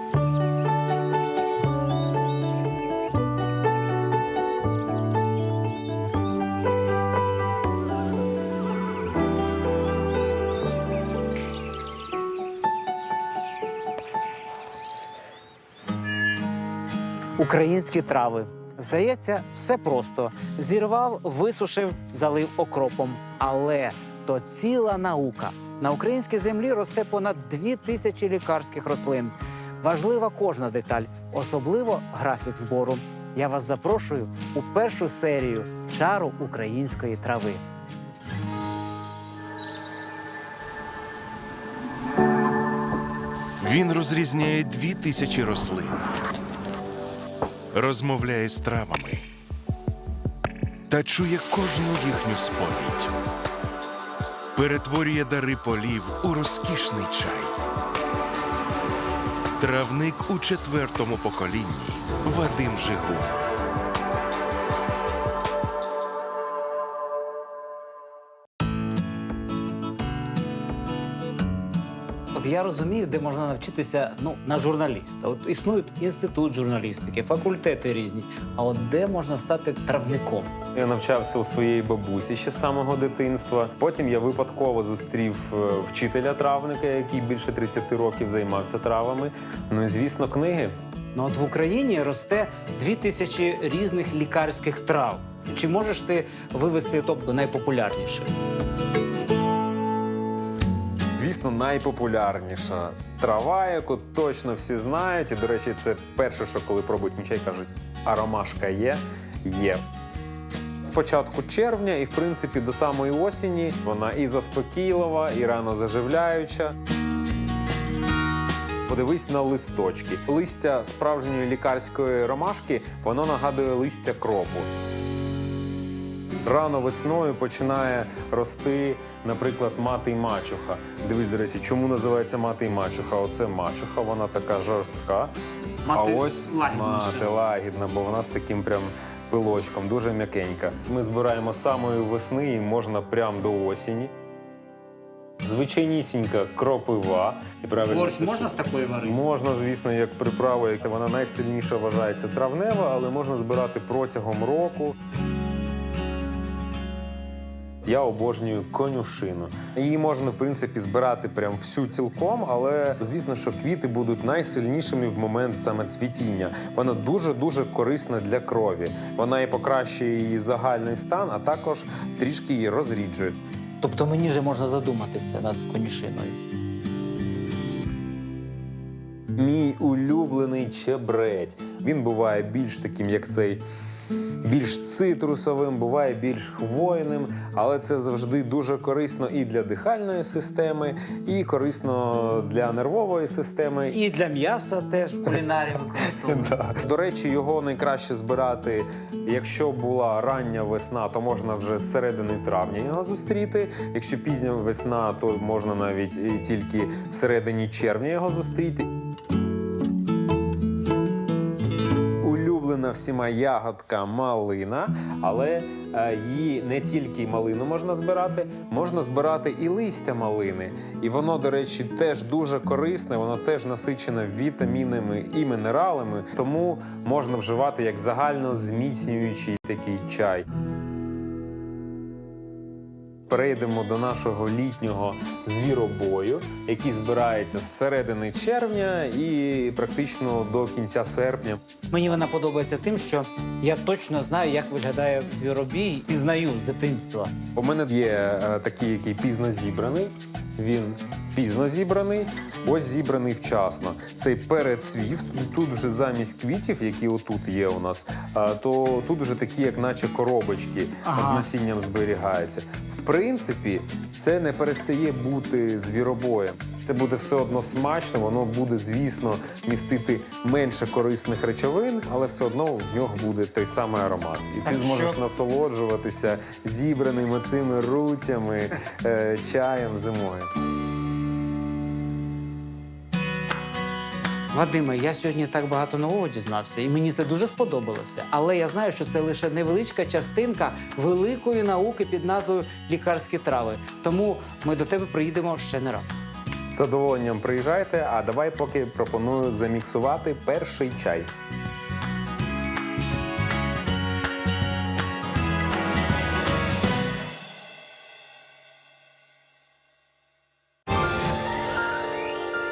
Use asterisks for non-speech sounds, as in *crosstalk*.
Українські трави. Здається, все просто. Зірвав, висушив, залив окропом. Але то ціла наука. На українській землі росте понад дві тисячі лікарських рослин. Важлива кожна деталь, особливо графік збору. Я вас запрошую у першу серію чару української трави. Він розрізняє дві тисячі рослин, розмовляє з травами та чує кожну їхню сповідь. Перетворює дари полів у розкішний чай. Травник у четвертому поколінні Вадим Жигун. От я розумію, де можна навчитися ну, на журналіста. От існують інститут журналістики, факультети різні. А от де можна стати травником? Я навчався у своєї бабусі ще з самого дитинства. Потім я випадково зустрів е, вчителя травника, який більше 30 років займався травами. Ну і звісно, книги. Ну от в Україні росте дві тисячі різних лікарських трав. Чи можеш ти вивести топ найпопулярніших? Звісно, найпопулярніша трава, яку точно всі знають. І, до речі, це перше, що коли пробують мій кажуть, а ромашка є? Є. З початку червня і, в принципі, до самої осені вона і заспокійлива, і рано заживляюча. Подивись на листочки. Листя справжньої лікарської ромашки воно нагадує листя кропу. Рано весною починає рости, наприклад, мати й мачуха. Дивись, до речі, чому називається мати й мачуха? Оце мачуха, вона така жорстка. Мати а ось лагідніша. мати лагідна, бо вона з таким прям пилочком, дуже м'якенька. Ми збираємо самої весни і можна прям до осені. Звичайнісінька кропива. І правильно Борщ можна з такої варити? Можна, звісно, як приправа, як вона найсильніше вважається травнева, але можна збирати протягом року. Я обожнюю конюшину. Її можна, в принципі, збирати прям всю цілком, але звісно, що квіти будуть найсильнішими в момент саме цвітіння. Вона дуже-дуже корисна для крові. Вона і покращує її загальний стан, а також трішки її розріджує. Тобто мені вже можна задуматися над конюшиною. Мій улюблений чебрець. Він буває більш таким, як цей. Більш цитрусовим, буває більш хвойним, але це завжди дуже корисно і для дихальної системи, і корисно для нервової системи. І для м'яса теж кулінарі *laughs* використовують. До речі, його найкраще збирати, якщо була рання весна, то можна вже з середини травня його зустріти. Якщо пізня весна, то можна навіть тільки в середині червня його зустріти. Всіма ягодка малина, але е, її не тільки малину можна збирати, можна збирати і листя малини. І воно, до речі, теж дуже корисне, воно теж насичене вітамінами і мінералами, тому можна вживати як загально зміцнюючий такий чай. Перейдемо до нашого літнього звіробою, який збирається з середини червня і практично до кінця серпня. Мені вона подобається тим, що я точно знаю, як виглядає звіробій, пізнаю з дитинства. У мене є е, такий, який пізно зібраний. Він пізно зібраний, ось зібраний вчасно. Цей перецвів, тут вже замість квітів, які отут є у нас, то тут вже такі, як наче коробочки Ага. з насінням зберігаються. В принципі, це не перестає бути звіробоєм. Це буде все одно смачно, воно буде, звісно, містити менше корисних речовин, але все одно в нього буде той самий аромат. І ти зможеш що- насолоджуватися зібраними цими руцями е, чаєм зимою. Вадиме, я сьогодні так багато нового дізнався, і мені це дуже сподобалося. Але я знаю, що це лише невеличка частинка великої науки під назвою лікарські трави. Тому ми до тебе приїдемо ще не раз. Задоволенням приїжджайте, а давай поки пропоную заміксувати перший чай.